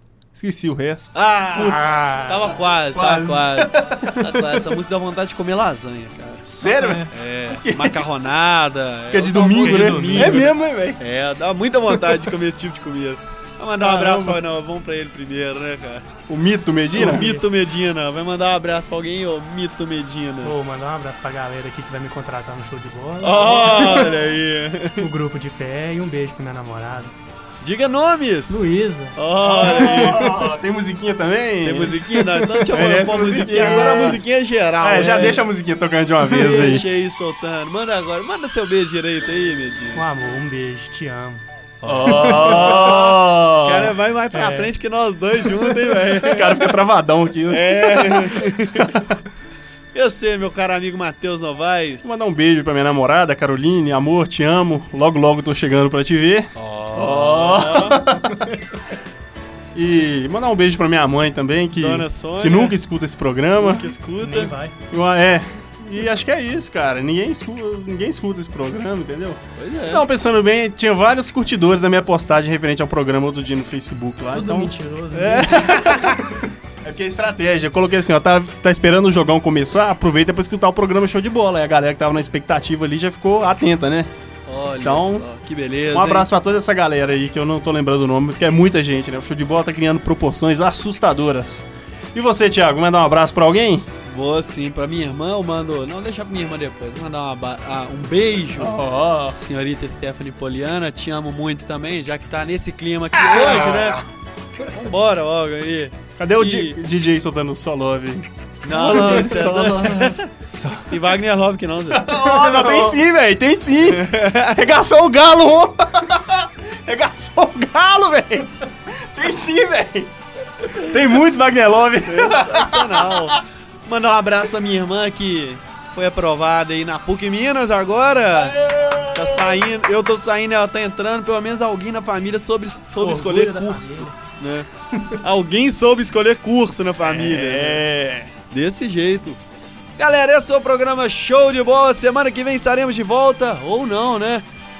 Esqueci o resto. Ah, putz, tava quase, tava quase. quase. Tava quase. Essa música dá vontade de comer lasanha, cara. Sério, velho? É, macarronada. Que é de domingo, de né? domingo, É mesmo, hein, velho? É, dá muita vontade de comer esse tipo de comida. Vai mandar um Caramba. abraço pra não, vamos pra ele primeiro, né, cara? O mito, Medina? O Mito Medina, vai mandar um abraço pra alguém, ô Mito Medina. Vou mandar um abraço pra galera aqui que vai me contratar no show de bola. Olha aí. O grupo de pé e um beijo pra minha namorada. Diga nomes. Luísa. Olha aí. Ó, Ah, Tem musiquinha também? Tem musiquinha? Não, então deixa eu É, pôr essa a musiquinha. musiquinha. Agora a musiquinha é geral. É, já né? deixa a musiquinha tocando de uma vez aí. Deixa aí soltando. Manda agora. Manda seu beijo direito aí, Um Medina. amor, um beijo, te amo. O Oh. cara vai mais pra frente que nós dois juntos, hein, velho? Esse cara fica travadão aqui. É. Eu sei, meu caro amigo Matheus Novaes. Vou mandar um beijo pra minha namorada, Caroline. Amor, te amo. Logo, logo tô chegando pra te ver. Oh. e mandar um beijo pra minha mãe também, que, Dona Sônia. que nunca escuta esse programa. Que escuta. vai. E uma- É. E acho que é isso, cara. Ninguém escuta, ninguém escuta esse programa, entendeu? Pois é. Não, pensando bem, tinha vários curtidores da minha postagem referente ao programa outro dia no Facebook lá. Tudo então, mentiroso. É. É porque é estratégia. Eu coloquei assim, ó, tá, tá esperando o jogão começar, aproveita pra escutar o programa Show de Bola. Aí a galera que tava na expectativa ali já ficou atenta, né? Olha Então, só, que beleza. Um abraço hein? pra toda essa galera aí, que eu não tô lembrando o nome, porque é muita gente, né? O Show de Bola tá criando proporções assustadoras. E você, Thiago, manda um abraço pra alguém? Vou sim, pra minha irmã eu mando. Não, deixa pra minha irmã depois. Vou mandar uma ba- ah, um beijo. Ó, Senhorita Stephanie Poliana, te amo muito também, já que tá nesse clima aqui hoje, né? Vambora logo aí. Cadê o E- Di- DJ soltando o Solove? Não, não, isso é- Tem Wagner Love que não, Zé. Oh, não, tem sim, velho, tem sim. Regaçou o galo, ô. Regaçou o galo, velho. Tem sim, velho. Tem muito Wagner Love. Sensacional. Mandar um abraço pra minha irmã que foi aprovada aí na PUC Minas agora. Tá saindo, eu tô saindo, ela tá entrando, pelo menos alguém na família soube, soube Orgulho escolher da curso, né? Alguém soube escolher curso na família. né? É. Desse jeito. Galera, esse é o programa Show de Bola. Semana que vem estaremos de volta, ou não, né?